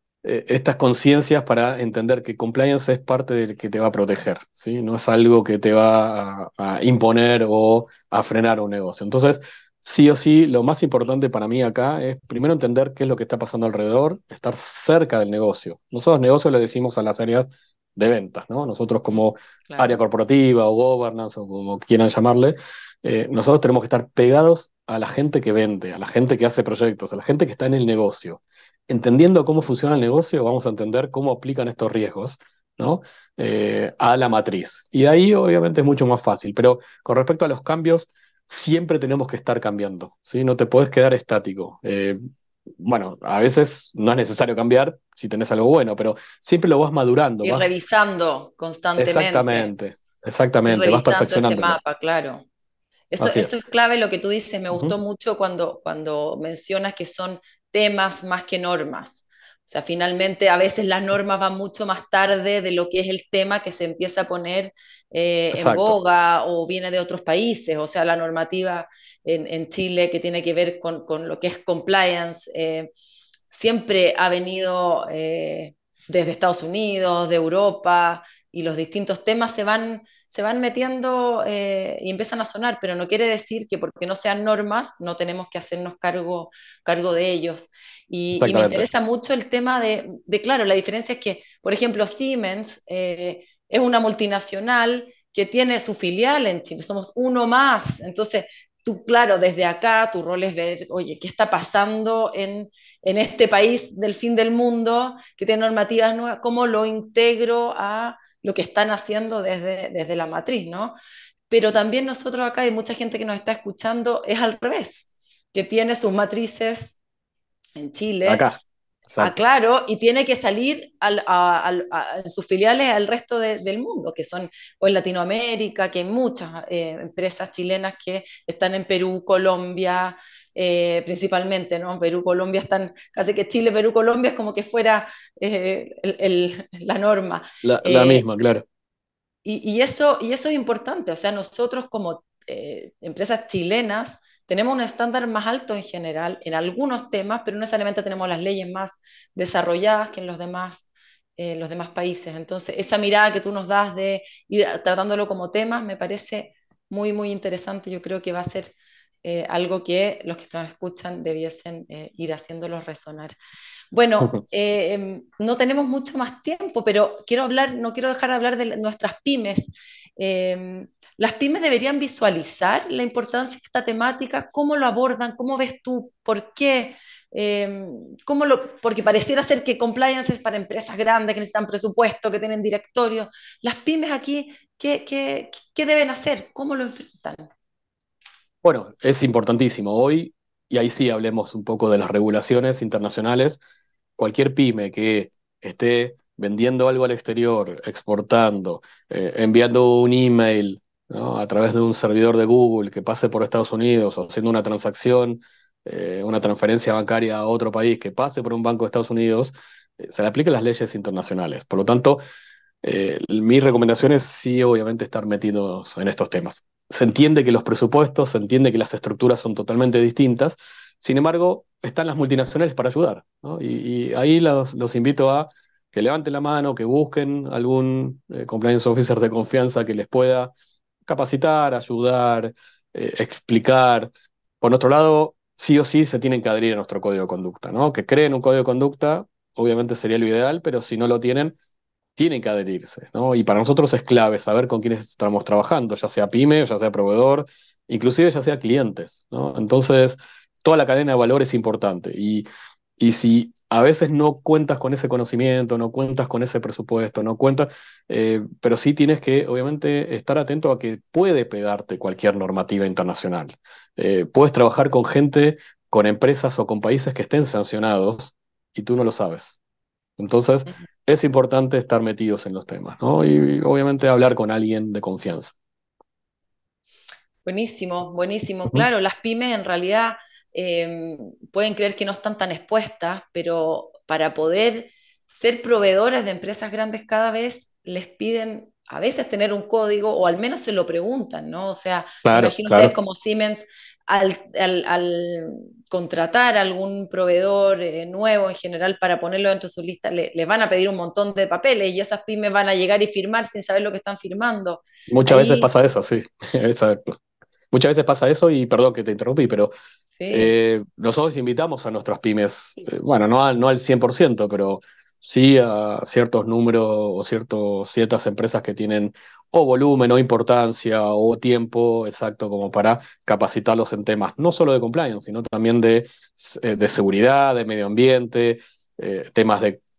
eh, estas conciencias para entender que compliance es parte del que te va a proteger, ¿sí? No es algo que te va a, imponer o a frenar un negocio. Entonces, sí o sí, lo más importante para mí acá es primero entender qué es lo que está pasando alrededor, estar cerca del negocio. Nosotros negocios le decimos a las áreas de ventas, ¿no? Nosotros como área corporativa o governance o como quieran llamarle, eh, nosotros tenemos que estar pegados a la gente que vende, a la gente que hace proyectos, a la gente que está en el negocio entendiendo cómo funciona el negocio, vamos a entender cómo aplican estos riesgos ¿no? Eh, a la matriz. Y de ahí obviamente es mucho más fácil, pero con respecto a los cambios, siempre tenemos que estar cambiando, ¿sí? no te puedes quedar estático. Eh, bueno, a veces no es necesario cambiar si tenés algo bueno, pero siempre lo vas madurando. Y revisando constantemente. Exactamente, exactamente. vas perfeccionando. ese mapa, claro. Eso es. clave lo que tú dices, me gustó mucho cuando, cuando mencionas que son temas más que normas, O sea, finalmente a veces las normas van mucho más tarde de lo que es el tema que se empieza a poner eh, en boga o viene de otros países. O sea, la normativa en, en Chile que tiene que ver con, con lo que es compliance eh, siempre ha venido eh, desde Estados Unidos, de Europa, y los distintos temas se van, se van metiendo eh, y empiezan a sonar, pero no quiere decir que porque no sean normas no tenemos que hacernos cargo, cargo de ellos. Y, me interesa mucho el tema de, de, claro, la diferencia es que, por ejemplo, Siemens eh, es una multinacional que tiene su filial en Chile, somos uno más, entonces tú, claro, desde acá tu rol es ver, oye, ¿qué está pasando en, en este país del fin del mundo que tiene normativas nuevas? ¿Cómo lo integro a lo que están haciendo desde, desde la matriz, ¿no? Pero también nosotros acá, hay mucha gente que nos está escuchando, es al revés, que tiene sus matrices en Chile. Acá. Ah, claro, y tiene que salir al, a, en sus filiales al resto de, del mundo, que son o en Latinoamérica, que hay muchas eh, empresas chilenas que están en Perú, Colombia, eh, principalmente, ¿no? Perú, Colombia están, casi que Chile, Perú, Colombia es como que fuera eh, el, el, la norma. La, la misma, claro. Y, y, eso, y eso es importante, o sea, nosotros como empresas chilenas, tenemos un estándar más alto en general en algunos temas, pero no necesariamente tenemos las leyes más desarrolladas que en los demás, eh, los demás países. Entonces, esa mirada que tú nos das de ir tratándolo como temas me parece muy, muy interesante. Yo creo que va a ser eh, algo que los que nos escuchan debiesen eh, ir haciéndolo resonar. Bueno, eh, em, no tenemos mucho más tiempo, pero quiero hablar, no quiero dejar de hablar de nuestras pymes. Eh, las pymes deberían visualizar la importancia de esta temática, cómo lo abordan, cómo ves tú, por qué, eh, cómo lo, porque pareciera ser que compliance es para empresas grandes que necesitan presupuesto, que tienen directorio. Las pymes aquí, ¿qué, qué, qué deben hacer? ¿Cómo lo enfrentan? Bueno, es importantísimo. Hoy, y ahí sí hablemos un poco de las regulaciones internacionales, cualquier pyme que esté vendiendo algo al exterior, exportando, eh, enviando un email a través de un servidor de Google que pase por Estados Unidos o haciendo una transacción, eh, una transferencia bancaria a otro país que pase por un banco de Estados Unidos, eh, se le apliquen las leyes internacionales. Por lo tanto, mi recomendación es sí, obviamente, estar metidos en estos temas. Se entiende que los presupuestos, se entiende que las estructuras son totalmente distintas, sin embargo, están las multinacionales para ayudar. ¿no? Y, ahí los, los invito a que levanten la mano, que busquen algún eh, compliance officer de confianza que les pueda capacitar, ayudar, eh, explicar. Por otro lado, sí o sí se tienen que adherir a nuestro código de conducta, ¿no? Que creen un código de conducta, obviamente sería lo ideal, pero si no lo tienen, tienen que adherirse, ¿no? Y para nosotros es clave saber con quiénes estamos trabajando, ya sea pyme, ya sea proveedor, inclusive ya sea clientes, ¿no? Entonces, toda la cadena de valor es importante y y si a veces no cuentas con ese conocimiento, no cuentas con ese presupuesto, no cuentas, eh, pero sí tienes que, obviamente, estar atento a que puede pegarte cualquier normativa internacional. Eh, puedes trabajar con gente, con empresas o con países que estén sancionados y tú no lo sabes. Entonces, es importante estar metidos en los temas, ¿no? Y, y obviamente hablar con alguien de confianza. Buenísimo, buenísimo. Uh -huh. Claro, las pymes en realidad eh, pueden creer que no están tan expuestas, pero para poder ser proveedores de empresas grandes cada vez les piden a veces tener un código o al menos se lo preguntan, ¿no? O sea, claro, imagino claro. ustedes como Siemens al, al, al contratar a algún proveedor eh, nuevo en general para ponerlo dentro de su lista, le, les van a pedir un montón de papeles y esas pymes van a llegar y firmar sin saber lo que están firmando. Muchas Ahí... veces pasa eso, sí, exacto. Muchas veces pasa eso y perdón que te interrumpí, pero Sí. Eh, nosotros invitamos a nuestras pymes, eh, bueno, no, a, no al 100%, pero sí a ciertos números o ciertos, ciertas empresas que tienen o volumen o importancia o tiempo exacto como para capacitarlos en temas no solo de compliance, sino también de, eh, de seguridad, de medio ambiente, eh, temas de